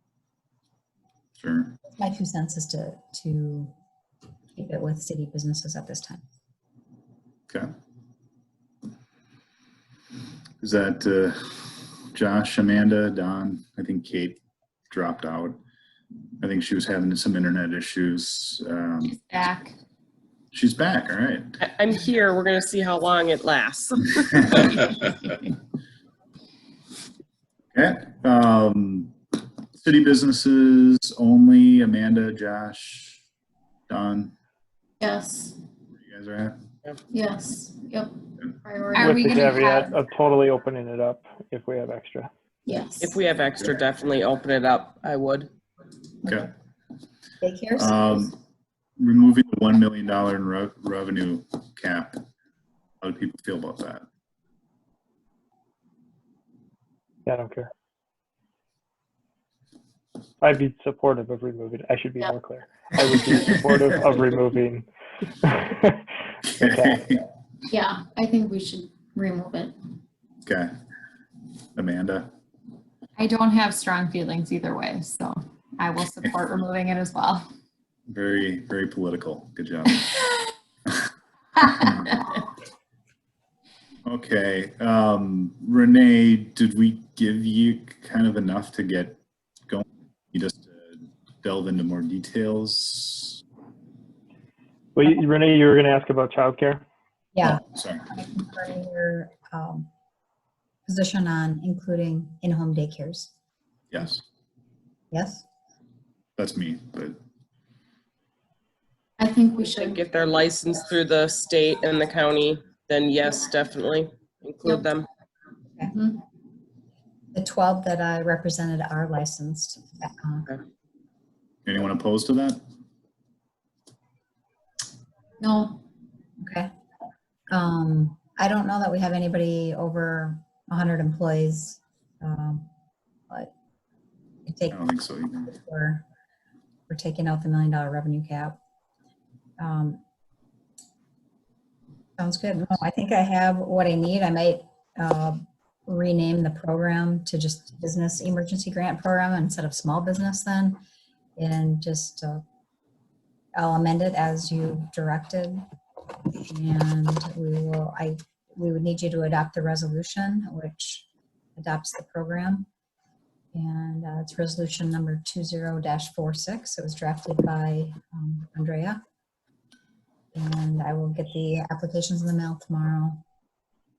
Sure. My two cents is to, to keep it with city businesses at this time. Okay. Is that uh, Josh, Amanda, Don? I think Kate dropped out. I think she was having some internet issues. Um, back. she's back. All right. I- I'm here. We're going to see how long it lasts. Okay. Um, city businesses only. Amanda, Josh, Don. Yes, You guys are at. yes, yep. With Priority. the we gonna caveat have- of totally opening it up if we have extra. Yes. If we have extra, definitely open it up. I would. Okay. Daycare centers, Um, removing the one million dollar in rev- revenue cap. How do people feel about that? I don't care. I'd be supportive of removing, I should be Yeah. more clear. I would be supportive of removing. Okay. Yeah, I think we should remove it. Okay. Amanda, I don't have strong feelings either way, so I will support removing it as well. very, very political. Good job. Okay. Um, Renee, did we give you kind of enough to get going? You just uh, delve into more details? Well, you- Renee, you were gonna ask about childcare? Yeah, Oh, Sorry. confirming your um, position on including in-home daycares. Yes, Yes? that's me, but I think we Should should, get their license through the state and the county, then yes, definitely include them. The 12 that I represented are licensed. uh, anyone opposed to that? no, Okay. Um, I don't know that we have anybody over 100 employees. um, But I I take don't think so either. We're, we're taking out the million dollar revenue cap. Um, Sounds good. No, I think I have what I need. I might uh, rename the program to just Business Emergency Grant Program instead of Small Business then. And just, uh, I'll amend it as you directed. And we will, I, we would need you to adopt the resolution, which adopts the program. And uh, it's resolution number 20-46. It was drafted by um, Andrea. And I will get the applications in the mail tomorrow.